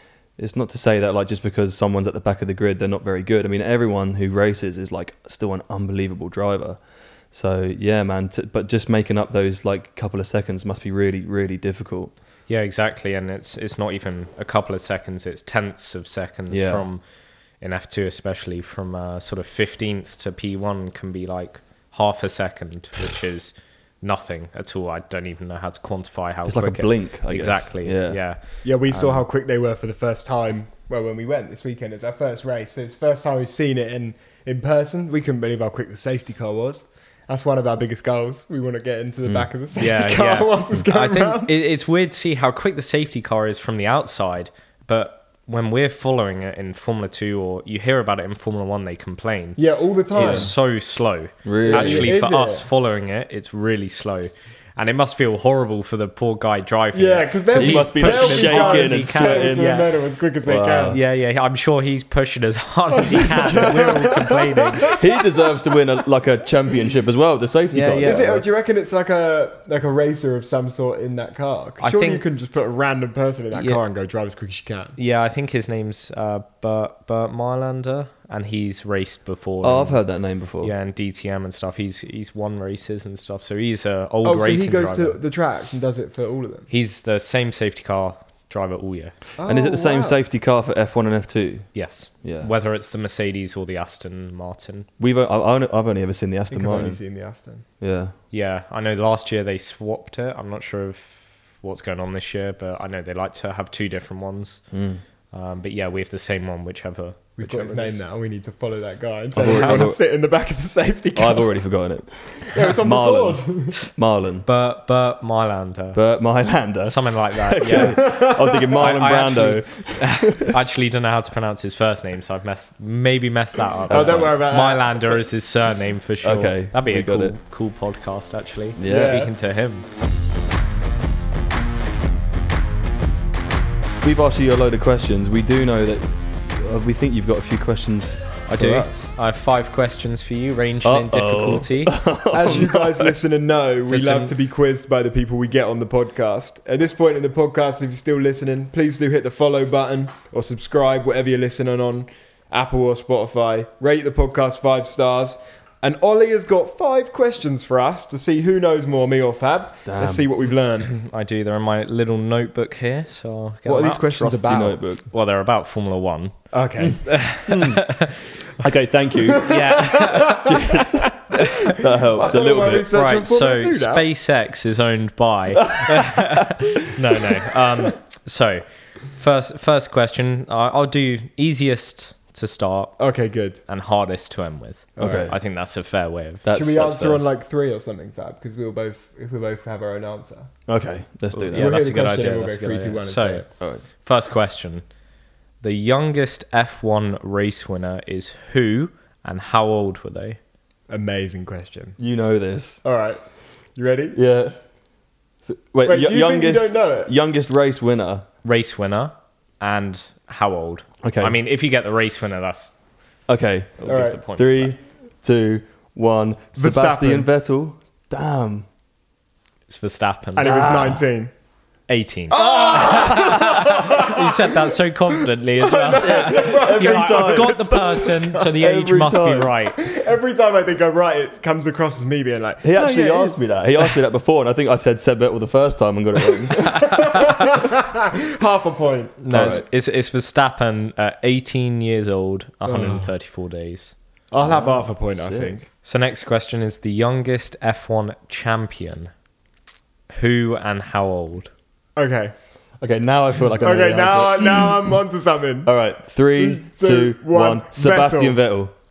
it's not to say that like just because someone's at the back of the grid they're not very good. I mean, everyone who races is like still an unbelievable driver. So yeah, man. T- but just making up those like couple of seconds must be really really difficult. Yeah, exactly, and it's it's not even a couple of seconds; it's tenths of seconds Yeah. from in F two, especially from uh, sort of fifteenth to P one can be like half a second, which is nothing at all. I don't even know how to quantify how It's like quick a it- blink. I guess. exactly. Yeah. Yeah. yeah, Yeah, we saw how quick they were for the first time. Well, when we went this weekend, it was our first race. So it's the first time we've seen it in, in person. We couldn't believe how quick the safety car was. That's one of our biggest goals. We want to get into the back of the safety Hmm. yeah, car yeah. whilst it's going I round. think it, it's weird to see how quick the safety car is from the outside, but when we're following it in Formula Two or you hear about it in Formula One, they complain. Yeah, all the time. It's so slow. Really? Actually, Is for it? us following it, it's really slow. And it must feel horrible for the poor guy driving. Yeah, it. because they'll He be, must be, they'll like, be shaking guys and who can sweating. get to Yeah. the medal as quick as they Wow. can. Yeah, yeah. I'm sure he's pushing as hard as he can. and we're all complaining. He deserves to win a, like a championship as well. The safety Yeah, car. yeah. Is it, or do you reckon it's like a like a racer of some sort in that car? 'Cause I Surely think- you can just put a random person in that Yeah. car and go drive as quick as you can. Yeah, I think his name's uh, Bert Bert Mylander, and he's raced before. Oh, and- I've heard that name before. yeah, and DTM and stuff. He's he's won races and stuff, so he's a old Oh, so racing he goes driver. to the tracks and does it for all of them. He's the same safety car driver all year. And is it the Oh, same wow. safety car for F1 and F2? Yes. Yeah. Whether it's the Mercedes or the Aston Martin. We've I- I- I've only ever seen the I Aston think I've only Martin. seen the Aston. Yeah. Yeah, I know last year they swapped it. I'm not sure if what's going on this year, but I know they like to have two different ones. Hmm. Mm. Um, but yeah, we have the same one, whichever. We've got his whichever it name is. now. We need to follow that guy and I've tell him already- to sit in the back of the safety car. I've already forgotten it. yeah, it's on Marlon. the board. Marlon. Bert Bert Mylander. Bert Mylander. Something like that. Yeah. I'm thinking Marlon I- I Brando. Actually, I actually don't know how to pronounce his first name, so I've messed maybe messed that up. Oh, don't worry about that. Mylander is his surname for sure. Okay, that'd be we a got cool, it. cool podcast actually. Yeah. Speaking to him. We've asked you a load of questions. We do know that uh, we think you've got a few questions. I do. I have five questions for you, ranging in Uh-oh. difficulty. As Oh, you guys listen and know, we For love some- to be quizzed by the people we get on the podcast. At this point in the podcast, if you're still listening, please do hit the follow button or subscribe, whatever you're listening on, Apple or Spotify. Rate the podcast five stars. And Ollie has got five questions for us to see who knows more, me or Fab. Damn. Let's see what we've learned. I do. They're in my little notebook here, so I'll get What are them these out. questions Trusty about? notebook. Well, they're about Formula One. Okay. Okay, thank you. Yeah. That helps a don't know little why we bit. said- Search on right. So Formula 2 now. SpaceX is owned by. no, no. Um, so, first, first question. I I'll do easiest to start. okay, good. and hardest to end with. Okay. I think that's a fair way of. That's, Should we that's answer fair. on like three or something, Fab? Because we'll both, if we both have our own answer. Okay, let's do that. yeah, we'll that's hear a the good question idea. and we'll that's go a three, good two, idea. one and say so, it. All right. first question: the youngest F1 race winner is who, and how old were they? Amazing question. You know this. All right. You ready? Yeah. Th- Wait, Wait, y- do you think you youngest don't know it? youngest race winner. Race winner and how old? Okay. I mean, if you get the race winner, that's Okay. it'll All give right. the point. for Three, that. two, one. Sebastian Verstappen. Vettel. Damn. It's Verstappen. And it was 19. 18. Oh! you said that so confidently as well. You're like, time. I've got the person, so the age Every must time. be right. Every time I think I'm right, it comes across as me being like, He "No, actually yeah, it asked me that. He asked me that before, and I think I said Seb Vettel the first time and got it wrong. is half a point. No, All it's, right. it's, it's Verstappen at 18 years old, 134 days. I'll have half a point, I sick. think. So, next question is the youngest F1 champion. Who and how old? Okay. Okay, now I feel like I know Okay, the now, answer. now I'm onto something. All right, three, Three, two, two, one. one. Sebastian Vettel.